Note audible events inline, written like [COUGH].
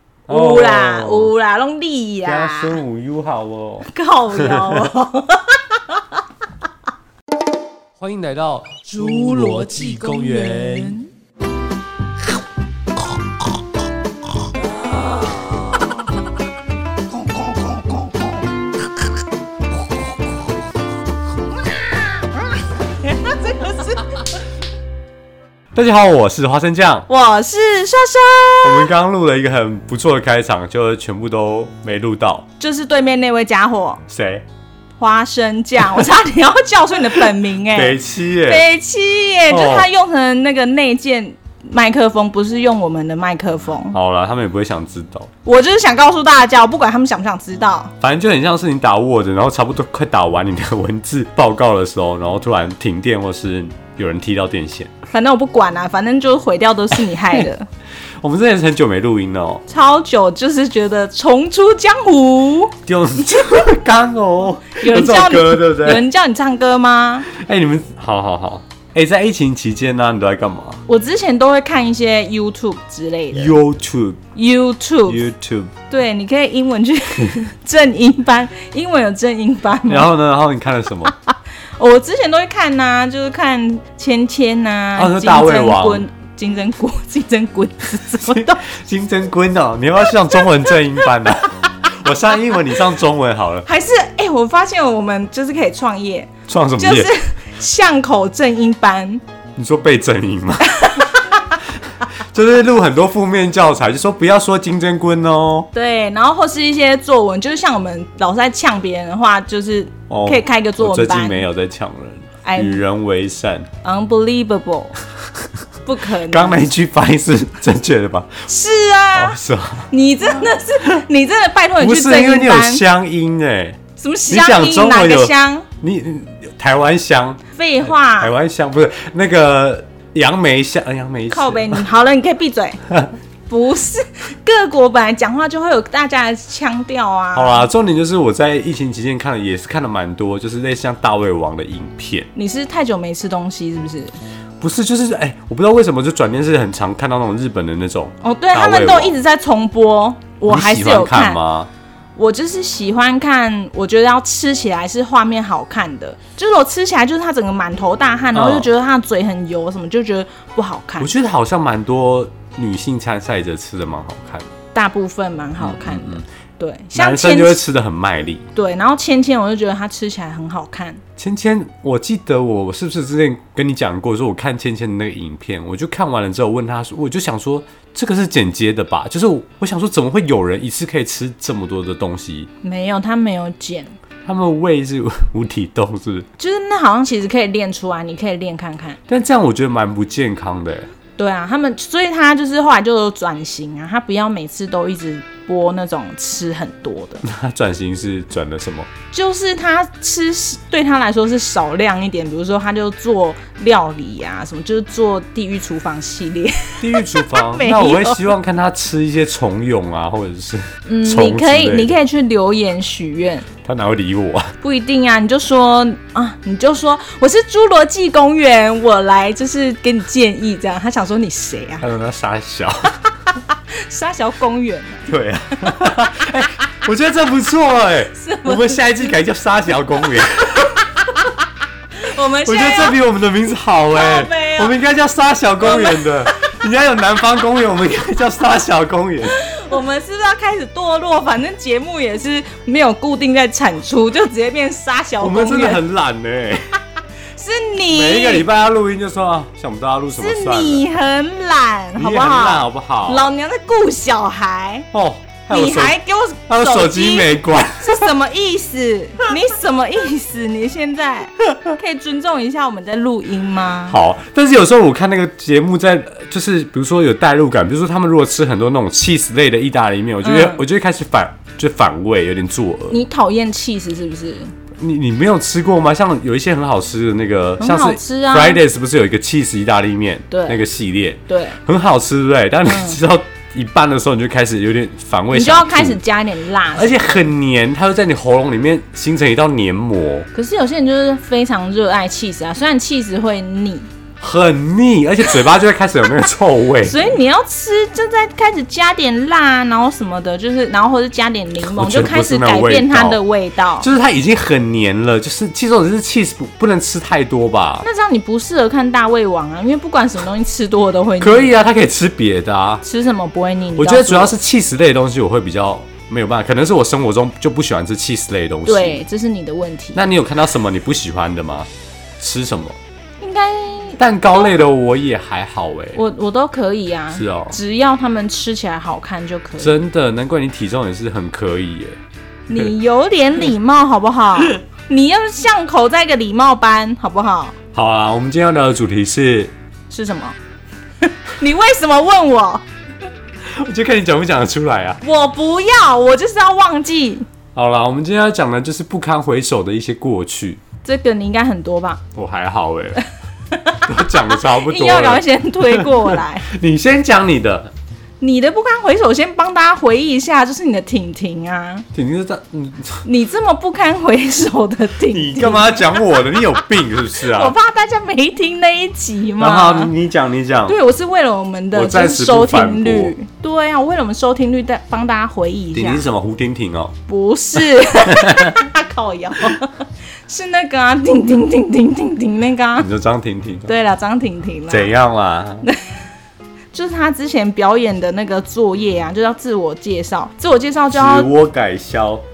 有啦，有啦，拢你加啦，孙武友好哦。够有哦。 [LAUGHS] 欢迎来到侏罗纪公园。大家好，我是花生酱。我是莎我莎，们刚刚录了一个很不错的开场，就全部都没录到。就是对面那位家伙谁？花 [LAUGHS] 生酱，我差点要叫出你的本名哎、北七耶。北七耶，哦就是他用成那个内建麦克风，不是用我们的麦克风。好了，他们也不会想知道，我就是想告诉大家，我不管他们想不想知道，反正就很像是你打 Word，然后差不多快打完你的文字报告的时候，然后突然停电或是有人踢到电线。反正我不管啦、反正就是毁掉都是你害的。 [LAUGHS] 我们真的是很久没录音了哦，超久就是觉得重出江湖，就是 [LAUGHS] 刚哦，有人这叫首你歌对不有对？人叫你唱歌吗？哎、你们好好好。哎、在疫情期间呢、你都在干嘛我之前都会看一些 YouTube 之类的？YouTube YouTube， YouTube，对，你可以英文去 [LAUGHS] 正音班，英文有正音班吗？哦然后呢？然后你看了什么？ [LAUGHS] 我之前都会看呐、就是看芊芊呐、哦是金大胃针王菇、金针菇、金针菇 [LAUGHS] 是什么东西？金针菇哦，你要不要上中文正音班 [LAUGHS] 呢、我上英文，你上中文好了。还是哎、我发现我们就是可以创业，创什么就业？是巷口正音班，你说被正音吗？ [LAUGHS] 就是录很多负面教材，就说不要说金针菇哦。对，然后或是一些作文，就是像我们老是在呛别人的话，就是哦可以开一个作我最文近班。没有在抢哎人，与人为善。 Unbelievable，不可能。刚那一句翻译是正确的吧？是啊，哦，是啊，你真的是，你真的拜托你不去是正因为音你有班，乡音哎，什么你乡讲音中哪文个有乡？你你台湾乡，废话台，湾乡不是那个杨梅乡，呃杨梅靠北北你好了，你可以 [LAUGHS] 闭嘴。不是，各国本来讲话就会有大家的腔调啊。好啦，重点就是我在疫情期间看了，也是看了蛮多，就是类似像大胃王的影片，你是太久没吃东西是不是？不是就是哎、我不知道为什么就转电视很常看到那种日本的那种，哦，对大他们胃都王一直在重播，我你还是喜欢有看吗？我就是喜欢看，我觉得要吃起来是画面好看的，就是我吃起来就是他整个满头大汗，然后嗯就觉得他的嘴很油，什么就觉得不好看我。觉得好像蛮多女性参赛者吃的蛮好看的，大部分蛮好看的，对，像嗯男生芊就会吃的很卖力。对，然后芊芊我就觉得她吃起来很好看，芊芊，我记得我是不是之前跟你讲过，说我看芊芊的那个影片，我就看完了之后问他说，我就想说这个是剪接的吧？就是我我想说怎么会有人一次可以吃这么多的东西？没有她没有减，他们胃是无底洞是不是？就是那好像其实可以练出来，你可以练看看。但这样我觉得蛮不健康的欸。对啊，他们所以她就是后来就有转型啊，她不要每次都一直播那种吃很多 [LAUGHS] 的。他转型是转了什么？就是他吃对他来说是少量一点，比如说他就做料理啊，什么就是做地狱厨房系列，地狱厨房 [LAUGHS] 没。有那我会希望看他吃一些虫蛹啊，或者是嗯，虫你可之以类的你可以去留言许愿，他哪会理我啊？不一定啊，你就说啊，你就说我是侏罗纪公园，我来就是给你建议这样。他想说你谁啊？他说他傻小。沙小公园、对啊， [LAUGHS] 哎我觉得这不错哎、我们下一季改叫沙小公 [LAUGHS] 园，我们我现觉得在这要比我们的名字好哎、靠北哦我们应该叫沙小公园的。人家有南方公园，我们应该叫沙小公园。我们是不是要开始堕落？反正节目也是没有固定在产出，就直接变沙小我公们园。真的很懒哎、是你每一个礼拜要录音就说啊，想不到要录什么是算了。你很懒，你好也不很好？烂好不好？老娘在顾小孩，哦，害我你手还给我还有手机没关，是什么意思？你什么意思？你现在可以尊重一下我们在录音吗？好，但是有时候我看那个节目在，呃就是比如说有代入感，比如说他们如果吃很多那种 cheese 类的意大利面，我就会、嗯我就会开始反就反胃，有点作恶。你讨厌气死是不是？你你没有吃过吗？像有一些很好吃的那个，很像好是吃啊 Fridays 不是有一个 cheese 意大利面，对那个系列对，很好吃，对不对？但你吃到一半的时候，你就开始有点反胃，你就要想吐开始，加一点辣。而且很黏，它会在你喉咙里面形成一道黏膜。可是有些人就是非常热爱气死啊，虽然气死会腻，很腻，而且嘴巴就会开始有那个臭味。所以你要吃，就再开始加点辣，然后什么的，就是然后或者加点柠我檬，觉就得开始不是那改个味道变它的味道。就是它已经很黏了，就是其实我只是 cheese 不不能吃太多吧？那这样你不适合看大胃王啊，因为不管什么东西吃多了都会腻。可以啊，它可以吃别的啊。吃什么不会腻？你我觉得告诉主要是 cheese 类的东西我会比较没有办法，可能是我生活中就不喜欢吃 cheese 类的东西。，对，这是你的问题。那你有看到什么你不喜欢的吗？吃什么？应该蛋糕类的我也还好哎、我我都可以啊，是哦只要他们吃起来好看就可以。真的，难怪你体重也是很可以耶、你有点礼貌好不 [LAUGHS] 好？你要巷口在一个礼貌班好不好？好啊，我们今天要聊的主题是，是什么？ [LAUGHS] 你为什么问我？我就看你讲不讲得出来啊。我不要，我就是要忘记好啦，我们今天要讲的就是不堪回首的一些过去。这个，你应该很多吧？我还好哎、 [LAUGHS] 我讲的差不硬多要赶了快。先推 [LAUGHS] 过来。你先讲你的，你的不堪回首，先帮大家回忆一下，就是你的婷婷啊，婷婷在，你你这么不堪回首的婷 [LAUGHS] 你婷，干嘛讲我的？你有病是不是我啊？怕大家没听那一集然后嘛。你讲，你讲，对，我是为了我们的我暂就是时收不反听率，对啊，我为了我们收听率，带帮大家回忆一婷下婷是。什么？胡婷婷哦，[LAUGHS] 不是，靠腰，是那个啊，婷婷婷婷婷婷那个啊你。说张婷婷哦对了，张婷婷啦，怎样啦？就是她之前表演的那个作业啊，就要自我介绍，自我介绍就要自我改销，